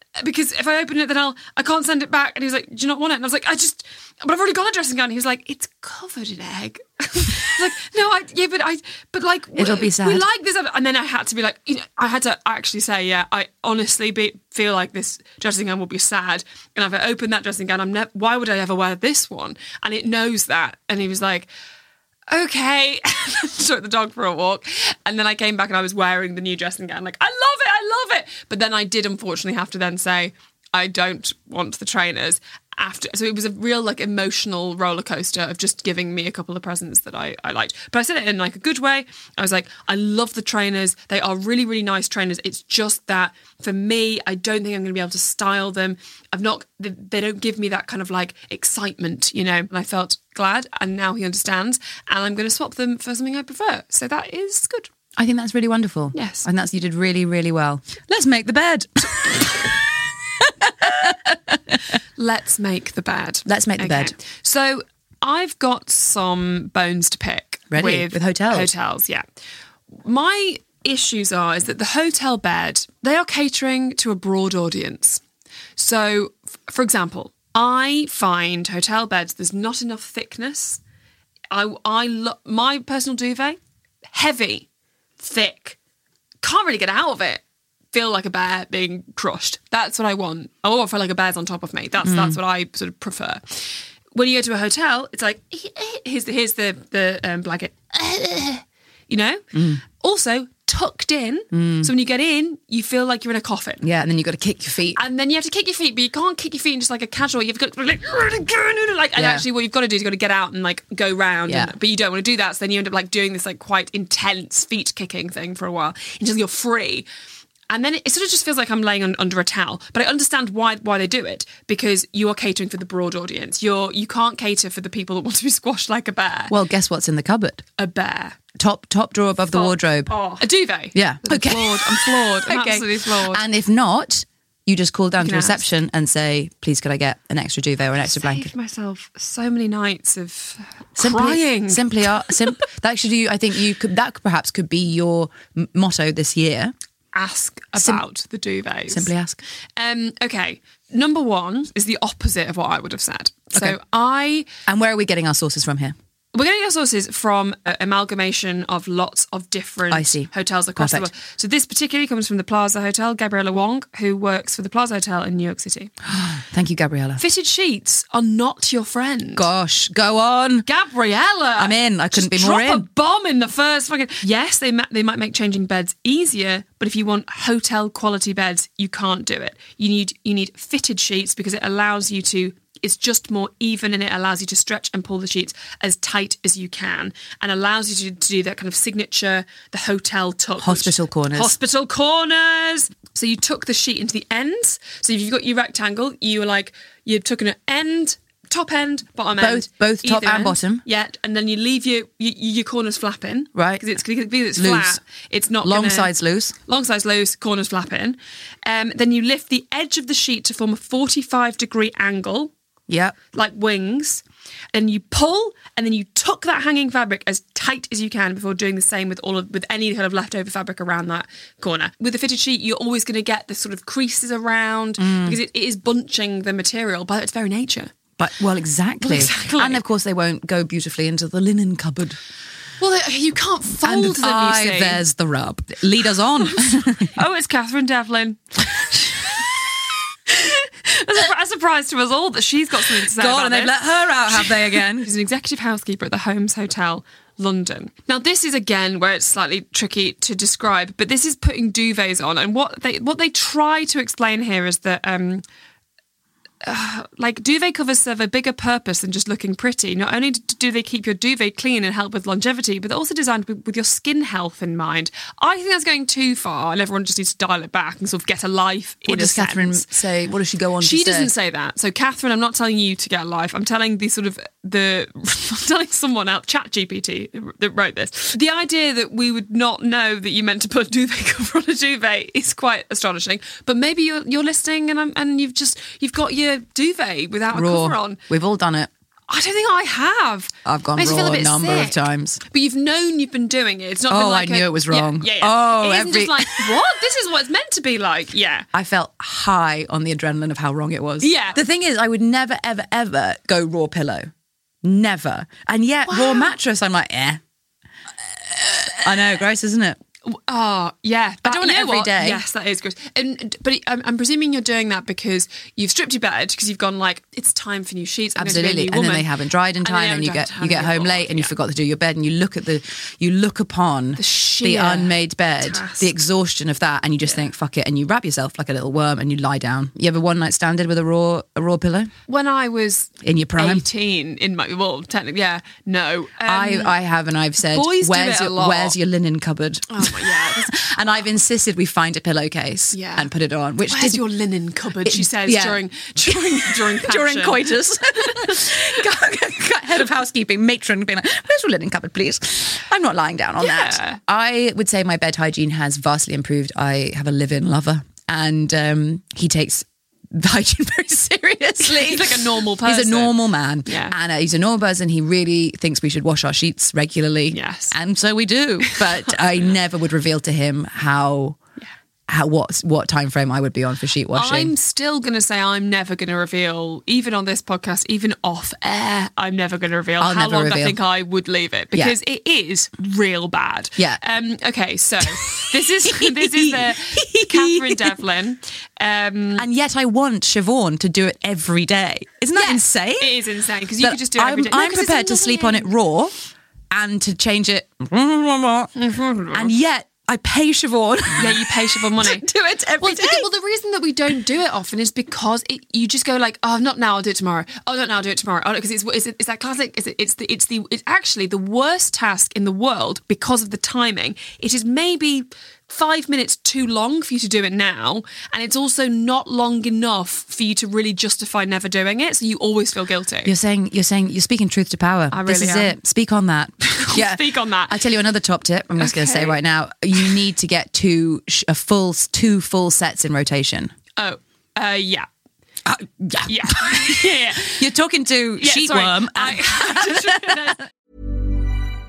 Because if I open it, then I'll I can't send it back. And he was like, "Do you not want it?" And I was like, "I just, but I've already got a dressing gown." He was like, "It's covered in egg." I was like, no, I yeah, but I, but like, w- It'll be We sad. like this, and then I had to be like, you know, I had to actually say, yeah, I honestly be, feel like this dressing gown will be sad, and if I open that dressing gown, I'm never. Why would I ever wear this one? And it knows that, and he was like, okay. Took the dog for a walk, and then I came back and I was wearing the new dressing gown. Like, I love it, I love it. But then I did unfortunately have to then say, I don't want the trainers. After, so it was a real like emotional roller coaster of just giving me a couple of presents that I, I liked. But I said it in like a good way. I was like, I love the trainers. They are really, really nice trainers. It's just that for me, I don't think I'm going to be able to style them. I've not, they, they don't give me that kind of like excitement, you know. And I felt glad. And now he understands. And I'm going to swap them for something I prefer. So that is good. I think that's really wonderful. Yes. And that's, you did really, really well. Let's make the bed. Let's make the bed. Let's make the bed. So I've got some bones to pick. Ready, with hotels. Hotels, yeah. My issues are is that the hotel bed, they are catering to a broad audience. So, f- for example, I find hotel beds, there's not enough thickness. I, I lo- my personal duvet, heavy, thick, can't really get out of it. Feel like a bear being crushed. That's what I want. I want to feel like a bear's on top of me. That's that's what I sort of prefer. When you go to a hotel, it's like "Eh, here's the here's the the um, blanket, you know. Also tucked in, so when you get in, you feel like you're in a coffin Yeah, and then you've got to kick your feet. and then you have to kick your feet, but you can't kick your feet in just like a casual. You've got to like, like and Yeah. actually, what you've got to do is you've got to get out and like go round. Yeah. And, but you don't want to do that, so then you end up like doing this like quite intense feet kicking thing for a while until you're free. And then it, it sort of just feels like I'm laying on, under a towel. But I understand why why they do it because you are catering for the broad audience. You're you can't cater for the people that want to be squashed like a bear. Well, guess what's in the cupboard? a bear. Top top drawer above the wardrobe. Oh, a duvet. Yeah. I'm floored. I'm floored. I'm Okay. absolutely floored. And if not, you just call down to can ask. reception and say, please could I get an extra duvet or an extra saved blanket? myself so many nights of Simply, crying. simply, are, simp- that should you. I think you could. That perhaps could be your m- motto this year. ask Sim- about the duvets. Simply ask. Um, okay, Number one is the opposite of what I would have said. So Okay. I And where are we getting our sources from here? We're getting our sources from uh, amalgamation of lots of different I see. hotels across Perfect. the world. So this particularly comes from the Plaza Hotel, Gabriella Wong, who works for the Plaza Hotel in New York City. Thank you, Gabriella. Fitted sheets are not your friend. Gosh, go on. Gabriella, I'm in. I couldn't just be more drop a in. bomb in the first fucking. Yes, they ma- they might make changing beds easier, but if you want hotel quality beds, you can't do it. You need you need fitted sheets because it allows you to. It's just more even and it allows you to stretch and pull the sheets as tight as you can and allows you to, to do that kind of signature, the hotel tuck. which- Hospital corners. Hospital corners. So you tuck the sheet into the ends. So if you've got your rectangle, you were like, you're tucking an end, top end, bottom Both- end. both top either and bottom. yeah, and then you leave your your, your corners flapping, Right. Because it's because it's Loose. flat. It's not Long gonna- sides loose. long sides loose, corners flapping. Um, then you lift the edge of the sheet to form a forty-five degree angle, Yep. like wings. Then you pull, and then you tuck that hanging fabric as tight as you can before doing the same with all of with any kind of leftover fabric around that corner. With a fitted sheet, you're always going to get the sort of creases around Mm. because it, it is bunching the material by its very nature. But well, exactly. exactly. And of course, they won't go beautifully into the linen cupboard. Well, you can't fold and them. aye, you see. there's the rub. Lead us on. Oh, it's Catherine Devlin. That's a, a surprise to us all that she's got something to say. God, about and they've this. let her out, have they again? She's an executive housekeeper at the Holmes Hotel, London. Now, this is again where it's slightly tricky to describe, but this is putting duvets on, and what they what they try to explain here is that. Um, uh, like duvet covers serve a bigger purpose than just looking pretty. Not only d- do they keep your duvet clean and help with longevity, but they're also designed with, with your skin health in mind. I think that's going too far, and everyone just needs to dial it back and sort of get a life. What in does a Catherine sense say? What does she go on she to doesn't say that. So Catherine, I'm not telling you to get a life. I'm telling the sort of the I'm telling someone out, Chat GPT that wrote this. The idea that we would not know that you meant to put a duvet cover on a duvet is quite astonishing. But maybe you're you're listening and I'm, and you've just you've got your duvet without a cover Raw. on. We've all done it. I don't think I have. I've gone Makes you raw feel a bit number of sick. times. But you've known you've been doing it. It's not. Oh, been like I knew a- it was Yeah, wrong. Yeah, yeah, Oh, it isn't just every- like what this is what it's meant to be like. Yeah. I felt high on the adrenaline of how wrong it was. Yeah. The thing is, I would never, ever, ever go raw pillow. Never. And yet, raw mattress, I'm like, eh. I know, gross, isn't it? Oh, yeah. But don't want you it know every what? day. Yes, that is gross. And but it- I'm, I'm presuming you're doing that because you've stripped your bed because you've gone like it's time for new sheets. I'm going to be a Absolutely. new And then woman. they haven't dried in And then time they and you haven't get dried in you get time, home you're late and you bored. forgot to do your bed and you look at the you look upon the, sheer unmade bed, task. the exhaustion of that and you just think fuck it and you wrap yourself like a little worm and you lie down. You ever one night standed with a raw a raw pillow Yeah. When I was in your prime? 18, in my well, technically, yeah, no. Um, I, I have and I've said boys do it where's a your lot." where's your linen cupboard? oh, my- yeah. this- and I've insisted we find a pillowcase Yeah. and put it on, which Where's did your linen cupboard? She says yeah. during during during during passion. coitus. Head of housekeeping, matron being like, Where's your linen cupboard, please? I'm not lying down on Yeah. that. I would say my bed hygiene has vastly improved. I have a live in lover and um, he takes the hygiene very seriously. He's like a normal He's person. a normal man. Yeah. And uh, he's a normal person. He really thinks we should wash our sheets regularly. Yes. And so we do. But I never would reveal to him how. How, what what time frame I would be on for sheet washing? I'm still going to say I'm never going to reveal, even on this podcast, even off air, I'm never going to reveal I'll how never long I reveal. think I would leave it Yeah. because it is real bad. Yeah. Um. Okay. So this is this is the Catherine Devlin. Um. and yet I want Siobhan to do it every day. Isn't that yeah, insane? It is insane because you That could just do it every I'm, day. No, I'm 'cause it's prepared to sleep on it annoying. raw and to change it. and yet I pay Siobhan. Yeah, you pay Siobhan money. to do it every well, day. The, well, the reason that we don't do it often is because it, you just go like, oh, not now, I'll do it tomorrow. Oh, not now, I'll do it tomorrow. Oh, because it's, it's it's that classic. It's it's the it's the it's actually the worst task in the world because of the timing. It is maybe five minutes too long for you to do it now, and it's also not long enough for you to really justify never doing it. So you always feel guilty. You're saying you're saying you're speaking truth to power. I this really is am. it. Speak on that. Speak on that. I tell you another top tip. I'm just going to say Okay. right now. You need to get two sh- a full two full sets in rotation. Oh, uh, yeah, Uh, yeah. yeah, yeah. yeah. You're talking to Yeah, sheet sorry. worm. I-